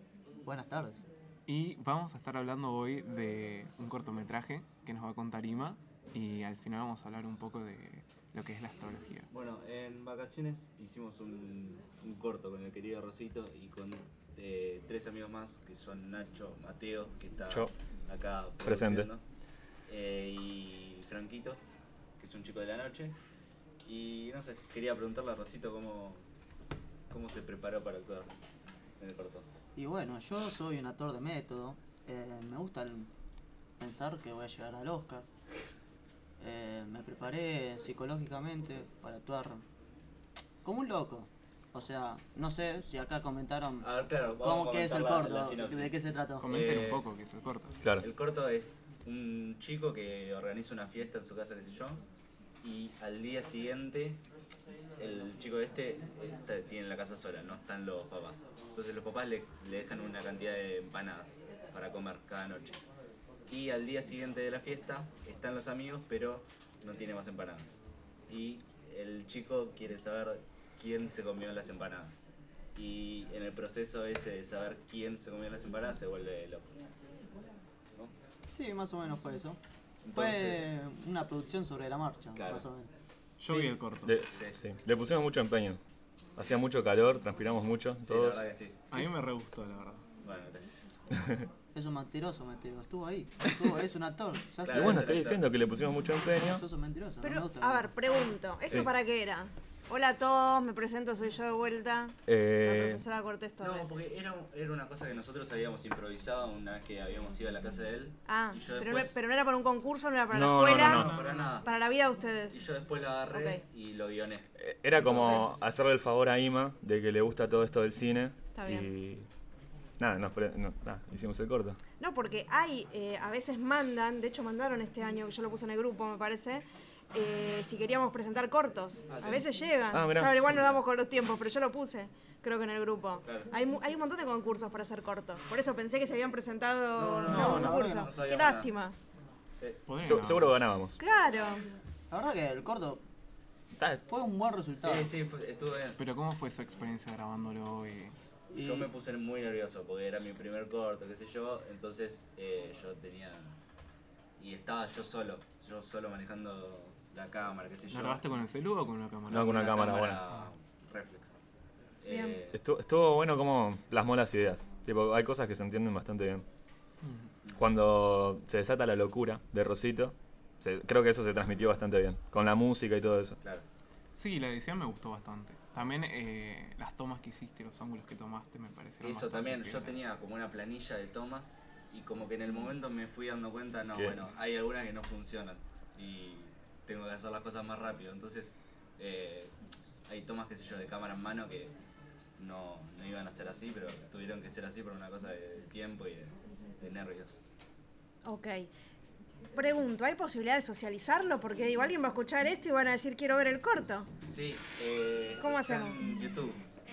Buenas tardes. y vamos a estar hablando hoy de un cortometraje que nos va a contar Ima y al final vamos a hablar un poco de lo que es la astrología. Bueno, en vacaciones hicimos un, un corto con el querido Rosito y con eh, tres amigos más que son Nacho, Mateo, que está Yo. acá Presente. produciendo, eh, y Franquito, que es un chico de la noche. Y no sé, quería preguntarle a Rosito cómo, cómo se preparó para actuar en el corto. Y bueno, yo soy un actor de método. Eh, me gusta el- pensar que voy a llegar al Oscar. Eh, me preparé psicológicamente para actuar como un loco. O sea, no sé si acá comentaron A ver, claro, Ah, vamos cómo a que es el comentar la- la corto, sinopsis. de qué se trató. Comenten Eh, un poco que es el corto. Claro. El corto es un chico que organiza una fiesta en su casa, qué sé yo, y al día siguiente el chico este está- tiene la casa sola, no están los papás. Entonces los papás le, le dejan una cantidad de empanadas para comer cada noche. Y al día siguiente de la fiesta están los amigos, pero no tiene más empanadas. Y el chico quiere saber quién se comió las empanadas. Y en el proceso ese de saber quién se comió las empanadas se vuelve loco. ¿no? Sí, más o menos fue eso. Entonces- fue una producción sobre la marcha, Claro. más o menos. Yo sí. vi el corto. Le, Sí. sí. Le pusimos mucho empeño. Hacía mucho calor, transpiramos mucho, Sí, la todos. verdad que sí. A mí me re gustó, la verdad. Bueno, pues, gracias. Es un mentiroso, Mateo. Estuvo ahí. Estuvo, es un actor. Se hace y Claro, bueno, es estoy el diciendo que le pusimos mucho empeño. Sos un mentiroso. no me Pero, gusta. a ver, pregunto, ¿esto Sí. para qué era? Hola a todos, me presento, soy yo de vuelta, la Eh, profesora Cortés Torres. No, porque era, un- era una cosa que nosotros habíamos improvisado una vez que habíamos ido a la casa de él. ah, y yo pero, después, no, pero no era para un concurso, no era para No, la no, escuela, No, para nada. para la vida de Y ustedes. yo después la agarré Ok. y lo guioné. era como Entonces- hacerle el favor a Ima de que le gusta todo esto del cine. Está Y nada, nos pre- no, nada, hicimos el corto. No, porque hay, eh, a veces mandan, de hecho mandaron este año, que yo lo puse en el grupo, me parece, eh, si queríamos presentar cortos. Ah, a sí. veces llegan, Ah, mirá. ya igual nos damos con los tiempos, pero yo lo puse. Creo que en el grupo. Claro. Hay, mu- hay un montón de concursos para hacer cortos. Por eso pensé que se habían No, presentado no, en no, algún la verdad que concurso. no sabíamos Qué nada. lástima. Sí. Podrían Se- haber- seguro ganábamos. Claro. La verdad que el corto Está- fue un buen Ah. resultado. Sí, sí, fue- estuvo bien. Pero ¿cómo fue su experiencia grabándolo? eh? Yo me puse muy nervioso porque era mi primer corto, qué sé yo. Entonces eh, yo tenía. Y estaba yo solo, yo solo manejando la cámara, qué sé ¿Lo yo. grabaste con el celu o con una cámara? No, con una cámara, Reflex. Bien. Eh, Estu- estuvo bueno como plasmó las ideas. Tipo, hay cosas que se entienden bastante bien. Cuando se desata la locura de Rosito, se- creo que eso se transmitió bastante bien. Con la música y todo eso. claro. Sí, la edición me gustó bastante. También eh, las tomas que hiciste, los ángulos que tomaste me parecieron Eso bastante también, yo piolas. tenía como una planilla de tomas y como que en el momento me fui dando cuenta, no, Que- bueno, hay algunas que no funcionan y tengo que hacer las cosas más rápido. Entonces, eh, hay tomas, qué sé yo, de cámara en mano que no, no iban a ser así, pero tuvieron que ser así por una cosa de tiempo y de, de nervios. Ok. Pregunto, ¿hay posibilidad de socializarlo? Porque digo, alguien va a escuchar esto y van a decir quiero ver el corto. Sí, eh, ¿Cómo está hacemos? En YouTube.